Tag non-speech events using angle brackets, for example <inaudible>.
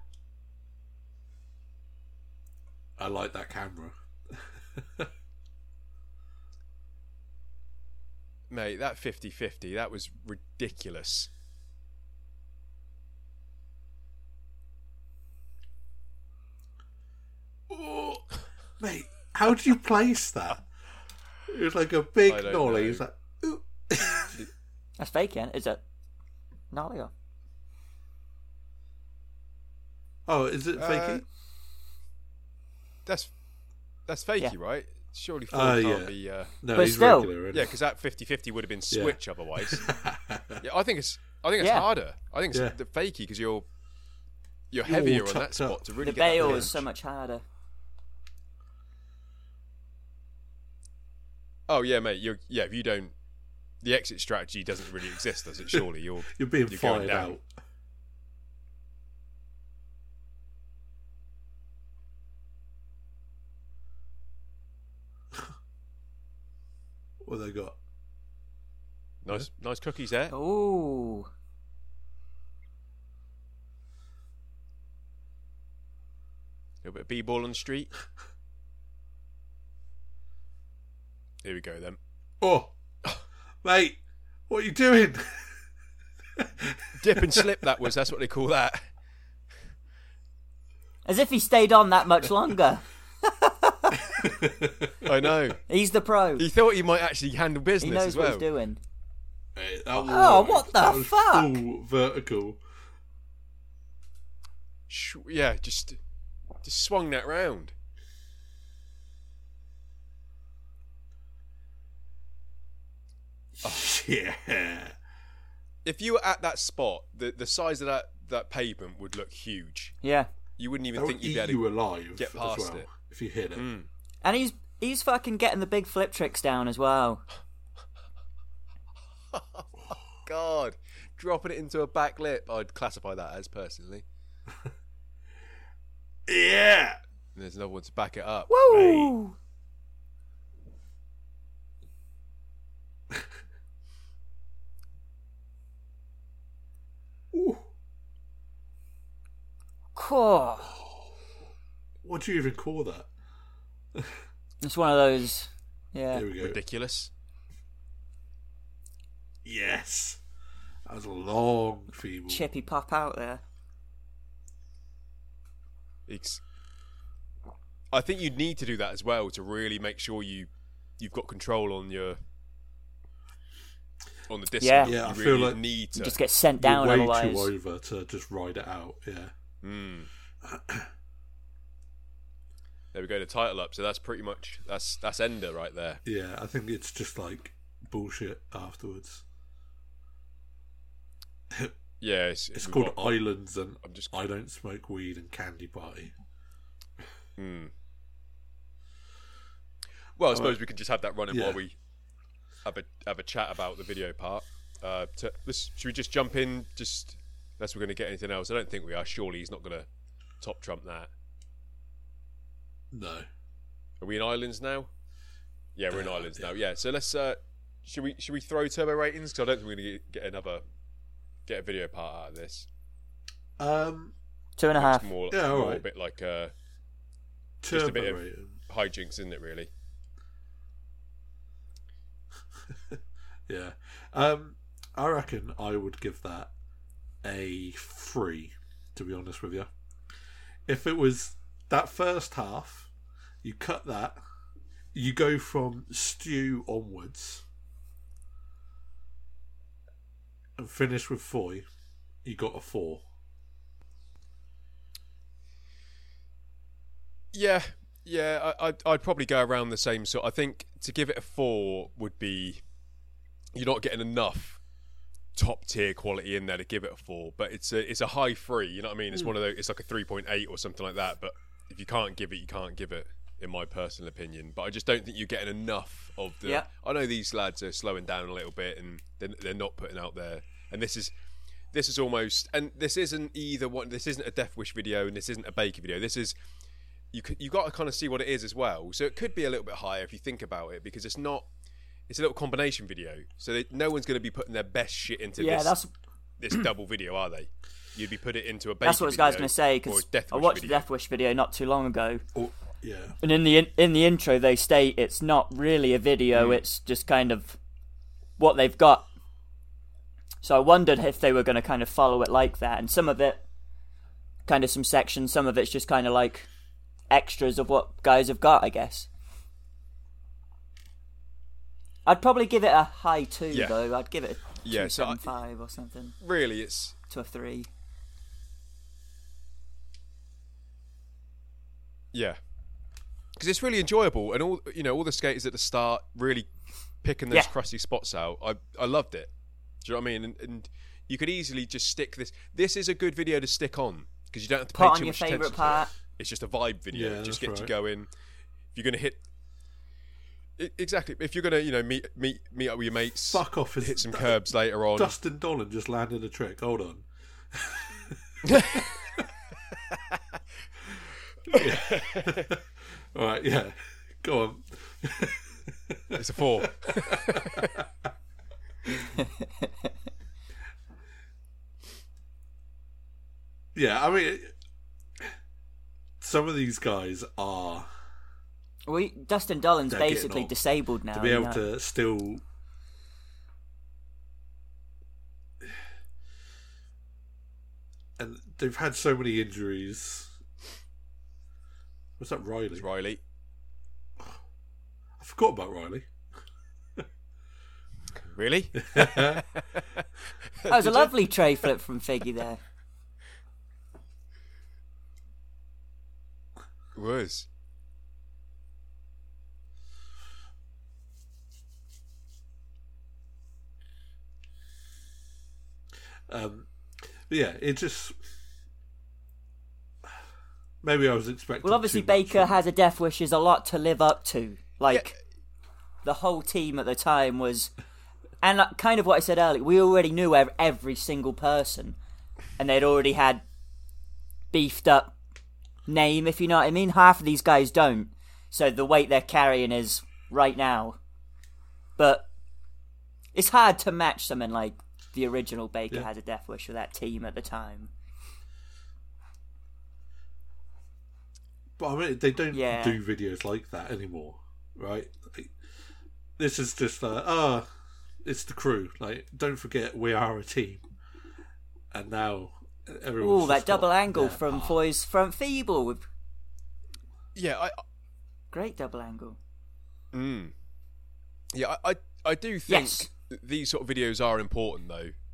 <laughs> I like that camera. Mate, that 50 50, that was ridiculous. Oh, mate, how do you <laughs> place that? It was like a big I don't nollie. know. It was like, ooh. That's fake, yeah? Is it? Gnarly or- oh, is it Uh, faking? That's that's fakey, Yeah. right? Surely Ford Uh, can't yeah. be. Uh, no, but he's still- regular. yeah, isn't because that 50 50 would have been Yeah. switch <laughs> otherwise. he? yeah, I think it's I think it's Yeah. harder. I think it's Yeah. the fakey because you're you're You're all heavier on that tucked spot up. to really The get that bail pitch. is so much harder. Oh yeah, mate. You're, yeah, if you don't, the exit strategy doesn't really exist, does it? Surely <laughs> you're. You're being You're going fired down. out. <laughs> what they got? Nice, nice cookies there. Ooh. little bit of b-ball on the street. Here we go then. Oh, mate, what are you doing? Dip and slip. That was. That's what they call that. As if he stayed on that much <laughs> longer. I know. He's the pro. He thought he might actually handle He business knows as well. what he's doing. Mate, that was- Oh, what the that was fuck? Full vertical. Sh- yeah, just just swung that round. Oh, Yeah. If you were at that spot, the the size of that that pavement would look huge. Yeah. You wouldn't even That think would you'd eat be able to. Oh, you alive get past as well, it. if you hit it. Mm. And he's he's fucking getting the big flip tricks down as well. God, dropping it into a back lip. I'd classify that as personally. Yeah. And there's another one to back it up. Woo! Ooh, Cool. what do you even call that? It's one of those. Yeah. Here we go. Ridiculous. Yes. That was a long feeble. Chippy pop out there. It's, I think you'd need to do that as well to really make sure you you've got control on your on the distance. Yeah. You Yeah, I really feel like- need to. You just get sent down You're way otherwise. too over to just ride it out. Yeah. Mm. There we go. The title up. So that's pretty much that's that's Ender right there. Yeah. I think it's just like bullshit afterwards. Yeah, it's, It's we've called got- Islands and I'm just. I don't smoke weed and candy party. Mm. Well, I Oh, suppose we can just have that running while yeah. we have a have a chat about the video part. Uh, to, let's, should we just jump in? Just unless we're going to get anything else, I don't think we are. Surely he's not going to top trump that. No. Are we in islands now? Yeah, we're in Uh, islands now. Yeah, so let's. Uh, should we should we throw turbo ratings? Because I don't think we're going to get another get a video part out of this. Um. Two and a half. More, Yeah, all more a right. bit like uh, Just a Turbo bit of- rating. hijinks, isn't it? Really. Yeah. Um, I reckon I would give that a three, to be honest with you. If it was that first half, you cut that, you go from stew onwards and finish with foy, you got a four. Yeah, yeah. I, I'd, I'd probably go around the same sort. I think to give it a four would be you're not getting enough top tier quality in there to give it a four, but it's a it's a high three. You know what I mean? It's one of those. It's like a three point eight or something like that. But if you can't give it, you can't give it. In my personal opinion, but I just don't think you're getting enough of the. Yeah. I know these lads are slowing down a little bit, and they're, they're not putting out there. And this is, this is almost, and this isn't either one. This isn't a Death Wish video, and this isn't a Baker video. This is you could, you got to kind of see what it is as well. So it could be a little bit higher if you think about it because it's not it's a little combination video. So they, no one's going to be putting their best shit into yeah, this that's this double video, are they? You'd be put it into a baby that's what I was video guys gonna say or a because Death I Wish watched the video. Death Wish video not too long ago, Or, yeah. and in the in, in the intro they state it's not really a video; Mm. it's just kind of what they've got. So I wondered if they were going to kind of follow it like that, and some of it, kind of some sections, some of it's just kind of like extras of what guys have got, I guess. I'd probably give it a high two Yeah. though. I'd give it a Yeah, two so I- seven five or something Really, it's to a three. yeah, because it's really enjoyable, and all you know, all the skaters at the start really picking those Yeah. crusty spots out. I I loved it. Do you know what I mean? And, and you could easily just stick this. This is a good video to stick on because you don't have to pay Put too on your much attention favourite to it. part. It's just a vibe video. Yeah, just that's get you right. going. If you're gonna hit, I- exactly. If you're gonna, you know, meet meet meet up with your mates, Fuck off. Is hit <laughs> some that- curbs later on. Dustin Dolan just landed a trick. <laughs> Hold on. All right, yeah. Go on. It's a four. Yeah, I mean, some of these guys are We Dustin Dolan's They're getting basically old. disabled now. to be you able know. to still. And they've had so many injuries. Was that Riley? It's Riley. I forgot about Riley. Really? That was a lovely tray flip from Figgy <laughs> there. It was. Um, but yeah, it just. Maybe I was expecting. Well, obviously too much Baker from- has a death wish is a lot to live up to. Like the whole team at the time was, and like, kind of what I said earlier, we already knew ev- every single person, and they'd already had beefed up name, if you know what I mean. Half of these guys don't, so the weight they're carrying is right now. But it's hard to match something like the original Baker Yeah. has a death wish with that team at the time. But I mean, they don't Yeah. do videos like that anymore, right? Like, this is just uh, ah, it's the crew. Like, don't forget we are a team. And now everyone. Ooh, that double angle from Foy's front feeble with Yeah, I, great double angle. Mm. Yeah, I, I, I do think Yes. th- these sort of videos are important though.